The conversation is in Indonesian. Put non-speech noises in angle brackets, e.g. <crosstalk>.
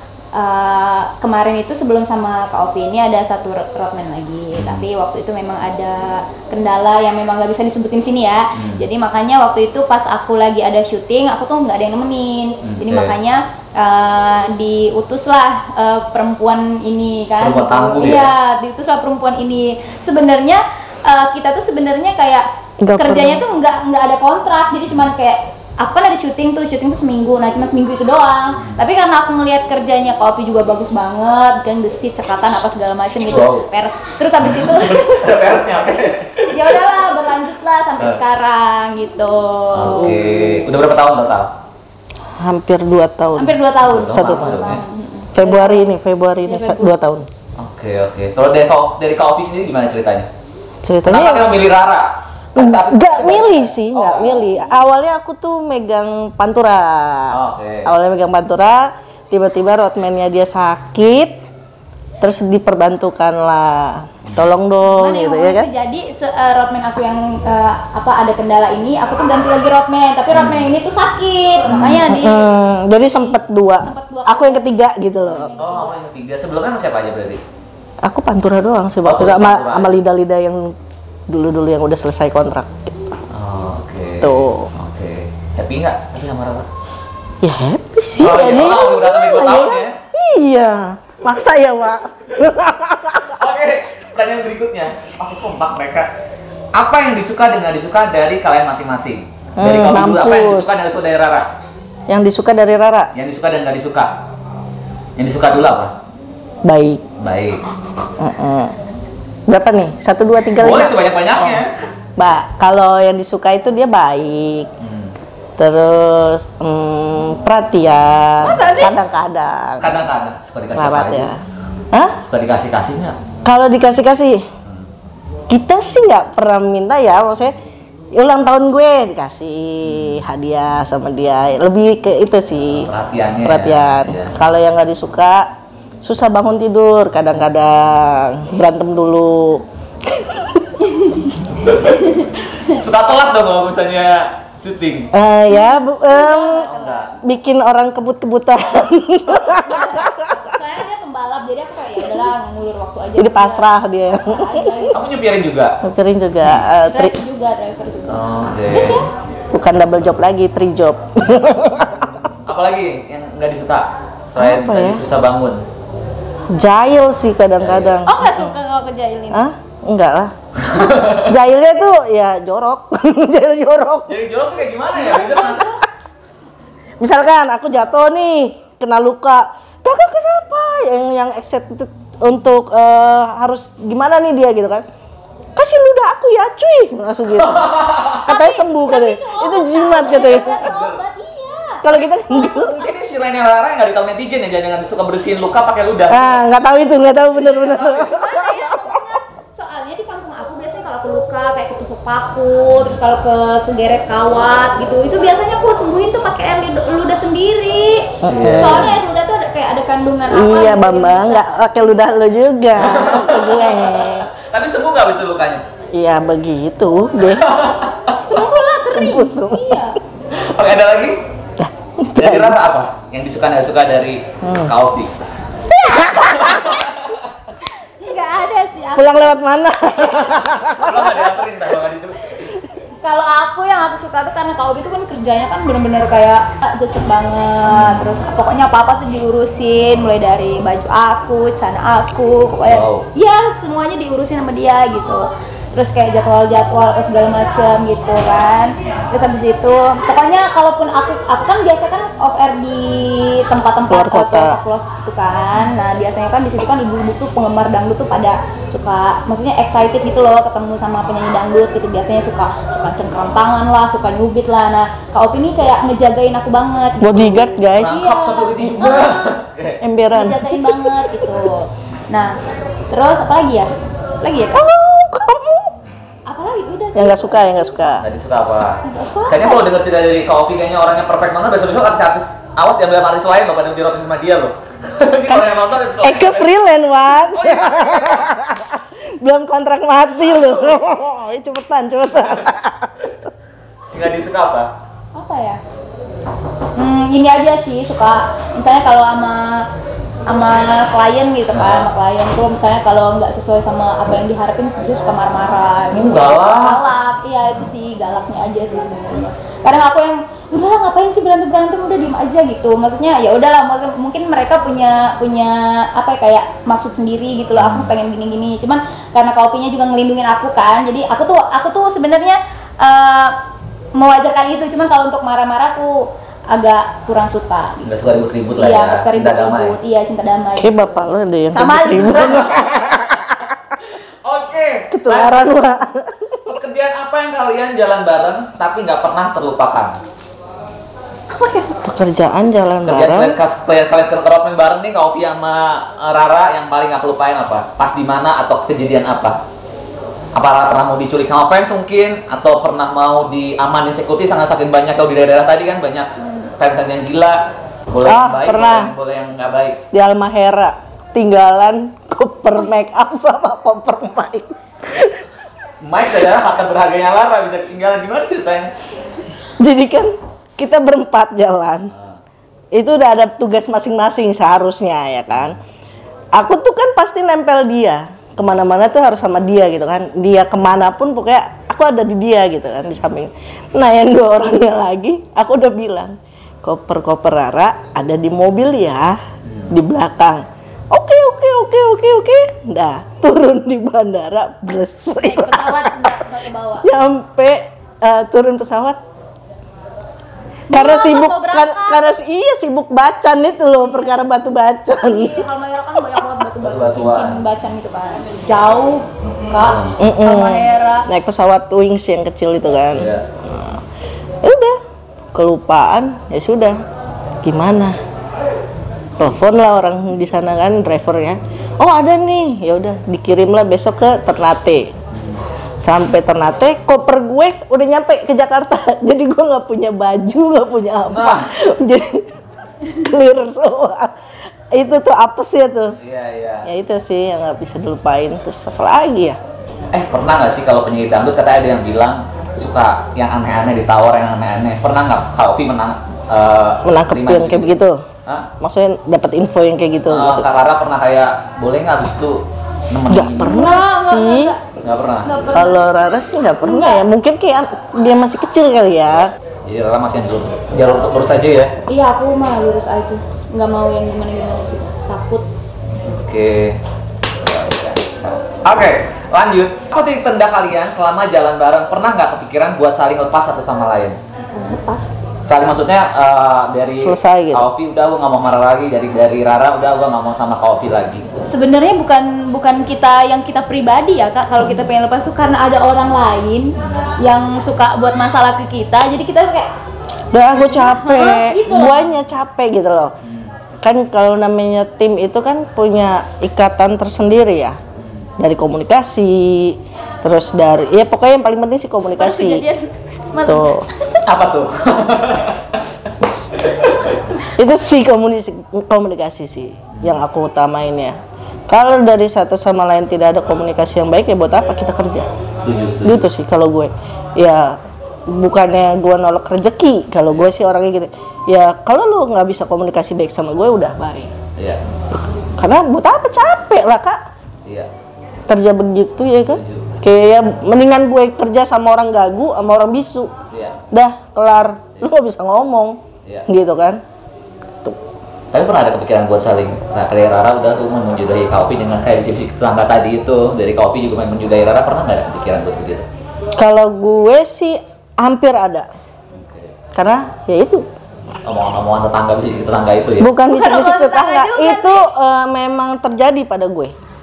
uh, kemarin itu sebelum sama Kak Opi ini ada satu ro- roadman Hmm. lagi, tapi waktu itu memang ada kendala yang memang nggak bisa disebutin sini ya. Hmm. Jadi makanya waktu itu pas aku lagi ada syuting, aku tuh nggak ada yang nemenin. Jadi Oke. makanya uh, diutuslah uh, perempuan ini kan. Perempuan tangguh ya? Iya, diutuslah perempuan ini. Sebenarnya uh, kita tuh sebenarnya kayak Nggak pernah. kerjanya tuh nggak nggak ada kontrak jadi cuman kayak aku kan ada syuting tuh syuting tuh seminggu nah cuma seminggu itu doang tapi karena aku ngelihat kerjanya kopi juga bagus banget kan gesit cekatan apa segala macem gitu Wow. pers terus habis itu <laughs> Ada persnya, oke. ya udahlah berlanjutlah sampai Eh. sekarang gitu Oke, udah berapa tahun total? Hampir 2 tahun. hampir dua tahun Satu Lama tahun. dong ya. Februari ini, Februari ini Ya, Februari. 2 tahun. Oke oke. Kalau dari kau dari kau Ovi sendiri gimana ceritanya? Kenapa Ceritanya kita memilih Rara? Kan nggak milih sih, Oh. nggak milih. Awalnya aku tuh megang pantura. Oke. Awalnya megang pantura, tiba-tiba roadman-nya dia sakit. Terus diperbantukan lah. Tolong dong Mana yang gitu ya waktu kan. itu Jadi se- eh, roadman aku yang eh, apa ada kendala ini, aku tuh ganti lagi roadman. Tapi roadman yang ini tuh sakit, makanya di Hmm, jadi sempet dua. Sempet dua. Aku yang ketiga gitu loh. Oh, aku yang ketiga. Sebelumnya sama siapa aja berarti? Aku pantura doang sih, Oh, waktu terus sama, pantura. sama lidah-lidah yang dulu-dulu yang udah selesai kontrak. Oh, oke. Tuh. Oke. Happy nggak? Tapi sama Rara? Ya happy sih. Oh, iya, ya, orang kan? udah sampai dua Iya, tahun kan? ya. Iya. Maksa ya, Mak. <laughs> Oke. Pertanyaan berikutnya. Aku kompak mereka. Apa yang disuka dan nggak disuka dari kalian masing-masing? Dari Hmm, kau dulu apa yang mampus. disuka dan nggak disuka dari Rara? Yang disuka dari Rara, Yang disuka dan nggak disuka? Yang disuka dulu apa? baik. Baik. Mm-mm. Berapa nih? Satu, dua, tiga, Boleh lima. sebanyak-banyaknya. Oh. Mbak, kalau yang disuka itu dia baik. Hmm. Terus mm, perhatian. Masa sih? Kadang-kadang. Kadang-kadang suka dikasih apa Rawat aja? ya. Hah? Suka dikasih-kasih nggak? Kalau dikasih-kasih, kita sih nggak pernah minta ya, maksudnya ulang tahun gue dikasih hadiah sama dia, lebih ke itu sih Perhatiannya ya. perhatian. Iya. Kalau yang nggak disuka, susah bangun tidur, kadang-kadang berantem dulu. <laughs> suka telat dong kalau misalnya syuting Eh, ya, bu- em, Oh, enggak bikin orang kebut-kebutan, <laughs> Soalnya dia pembalap, jadi aku kayak ya udahlah ngulur waktu aja. jadi pasrah dia. Pasrah aja gitu. kamu nyupirin juga Piring juga, eh, tri- Driver juga, driver juga. oke Iya bukan double job lagi, tri job. <laughs> apalagi yang nggak disuka selain Apa ya? tadi susah bangun Jail sih kadang-kadang. Oh nggak suka kalau kejailin. Hah? Enggak lah. <laughs> Jahilnya tuh ya jorok. <laughs> Jahil jorok. kan jadi jorok tuh kayak gimana ya bisa masuk Misalkan aku jatuh nih, kena luka kakak kenapa yang yang excited untuk eh, harus gimana nih dia gitu kan kasih ludah aku ya cuy langsung gitu katanya sembuh katanya Iya, oh, itu jimat katanya Obat iya. kalau kita kan enggak. Mungkin ini si Rene Lara yang nggak ditahu netizen ya, jangan suka bersihin luka pakai ludah. ah nggak tahu itu nggak tahu bener-bener Mana ya satunya? Soalnya di kampung aku biasanya kalau aku luka kayak ketusuk paku, terus kalau ke kegeret kawat gitu, itu biasanya aku sembuhin tuh pakai air lid- ludah sendiri. Soalnya air ludah tuh ada kayak ada kandungan apa? iya gitu yang bambang bisa- nggak pakai ludah lo juga Itu gue Tapi sembuh nggak abis itu lukanya? iya begitu deh Sembuh lah kering. Busung. Iya. Oke, ada lagi? Ya, Dari Rara apa? Yang disuka nggak suka dari Hmm. Kaofi? Enggak ada sih. Aku- pulang lewat mana Lo nggak diaturin tadi waktu itu. Kalau aku yang aku suka tuh karena Kak Obi tuh kan kerjanya kan bener-bener kayak ah, gesek banget. Terus ah, pokoknya apa-apa tuh diurusin mulai dari baju aku, celana aku, pokoknya Wow. ya semuanya diurusin sama dia gitu. Terus kayak jadwal-jadwal apa segala macem gitu kan. Terus habis itu pokoknya kalaupun aku aku kan biasa kan off air di Luar tempat-tempat kota. hotel, plus itu kan nah biasanya kan di situ kan ibu-ibu tuh penggemar dangdut tuh pada suka maksudnya excited gitu loh ketemu sama penyanyi dangdut gitu biasanya suka suka cengkram tangan lah suka nyubit lah nah kak Opi ini kayak ngejagain aku banget gitu. bodyguard guys Rangkap sama <laughs> begitu juga. Oke. emberan ngejagain banget gitu nah terus apa lagi ya Apa lagi ya kak kamu apa lagi udah sih yang nggak suka yang nggak suka Tadi suka apa? Kayaknya kalau denger cerita dari Kaofi kayaknya orang yang perfect banget besok-besok artis-artis awas diambil sama artis lain loh pada dirotin sama dia loh. <laughs> Jadi kalau yang nonton itu Eke freelance Wan <laughs> belum kontrak mati <laughs> loh Ayo cepetan cepetan nggak disuka apa? apa ya hmm, ini aja sih suka misalnya kalau sama sama klien gitu kan sama klien tuh misalnya kalau nggak sesuai sama apa yang diharapin dia suka marah-marah gitu Hmm, galak. galak iya itu sih galaknya aja sih sebenarnya kadang aku yang udah lah ngapain sih berantem berantem udah diem aja gitu maksudnya ya udahlah maksud- mungkin mereka punya punya apa ya kayak maksud sendiri gitu loh aku pengen gini gini cuman karena kopinya juga ngelindungin aku kan jadi aku tuh aku tuh sebenarnya eh, mewajarkan itu cuman kalau untuk marah-marah aku agak kurang suka gitu. Nggak suka ribut-ribut lah ya. Iya, suka cinta damai. ribut-ribut. Iya, cinta damai. Oke bapak lo ada yang Sama <laughs> ribut-ribut. Oke. ketularan Wan Pekerjaan apa yang kalian jalan bareng tapi nggak pernah terlupakan? pekerjaan jalan Kerjaan bareng kalian kas- kalian kalian kerjain bareng nih Kaofi sama eh, Rara yang paling nggak lupain apa? Pas di mana atau kejadian apa? Apa Rara pernah mau diculik sama fans mungkin atau pernah mau diamanin security sangat saking banyak kalau di daerah tadi kan banyak fans yang gila. Boleh Ah, yang baik, pernah. boleh yang- boleh yang nggak baik. di Almahera ketinggalan koper make up sama koper mic Mike saudara harta berharganya Lara bisa ketinggalan gimana ceritanya? jadi kan kita berempat jalan itu udah ada tugas masing-masing seharusnya ya kan aku tuh kan pasti nempel dia kemana-mana tuh harus sama dia gitu kan dia kemanapun pokoknya aku ada di dia gitu kan di samping nah yang dua orangnya lagi aku udah bilang koper-koper Rara ada di mobil ya di belakang oke oke oke oke oke nah turun di bandara Naik <laughs> bersih pesawat nggak nggak ke bawah. nyampe Ya eh, turun pesawat karena Belum, sibuk mau berangkat. kar- karena si- iya sibuk bacan itu loh perkara batu bacan Iya, Halmahera kan banyak banget batu-batu Batu-batuan. cincin bacan gitu kan. Jauh, Kak. Halmahera. naik pesawat wings yang kecil itu kan Iya. Ya udah kelupaan ya sudah gimana telepon lah orang di sana kan drivernya oh ada nih ya udah dikirimlah besok ke Ternate sampai Ternate koper gue udah nyampe ke Jakarta <laughs> jadi gue nggak punya baju nggak punya apa Nah. <laughs> jadi clear semua itu tuh apa sih tuh Iya iya. ya itu sih yang nggak bisa dilupain terus apa lagi ya Eh pernah nggak sih kalau penyanyi dangdut katanya ada yang bilang suka yang aneh-aneh ditawar yang aneh-aneh. Pernah nggak Kak Ovi menang? eh, menangkap terima yang gitu? kayak begitu Hah? maksudnya dapat info yang kayak gitu Eh, maksud- Kak Rara pernah kayak boleh nggak abis itu nemenin? Nggak pernah Nggak, nggak, sih. nggak. Nggak pernah. Nggak pernah. Kalau Rara sih nggak pernah ya. Mungkin kayak dia masih kecil kali ya. Jadi Rara masih yang lurus, jalur lurus aja ya. Iya, aku mah lurus aja. Nggak mau yang gimana-gimana gitu. Takut. Oke. Oke, lanjut. Apa titik tenda kalian selama jalan bareng? Pernah nggak kepikiran buat saling lepas satu sama lain? Salah lepas. saling maksudnya eh, dari Selesai gitu. Kak Ovi, udah gue nggak mau marah lagi dari dari Rara udah gue nggak mau sama Kak Ovi lagi <laughs> Sebenarnya bukan bukan kita yang kita pribadi ya kak. Kalau kita pengen lepas tuh karena ada orang lain yang suka buat masalah ke kita. Jadi kita kayak udah aku capek Hah, gitu loh. guanya capek gitu loh kan kalau namanya tim itu kan punya ikatan tersendiri ya dari komunikasi terus dari ya pokoknya yang paling penting Iya sih pas komunikasi kejadian <laughs> semalam. tuh apa tuh <laughs> itu sih komunikasi komunikasi sih yang aku utamain ya kalau dari satu sama lain tidak ada komunikasi yang baik ya buat apa kita kerja setuju setuju gitu sih kalau gue ya bukannya gue nolak rezeki kalau gue sih orangnya gitu ya kalau lu nggak bisa komunikasi baik sama gue udah baik iya karena buat apa capek lah kak iya kerja begitu ya kan kayak ya, mendingan gue kerja sama orang gagu sama orang bisu iya dah kelar lu nggak bisa ngomong Iya. gitu kan tapi pernah ada kepikiran buat saling nah, dari Rara udah tuh menjudahi Kak Ovi dengan kayak bisik-bisik tetangga tadi itu dari Kak Ovi juga main menjudahi Rara pernah nggak ada kepikiran buat begitu kalau gue sih hampir ada Oke. karena ya itu omongan-omongan tetangga bisik tetangga itu ya bukan bisik-bisik orang tetangga tetangga juga itu eh, memang terjadi pada gue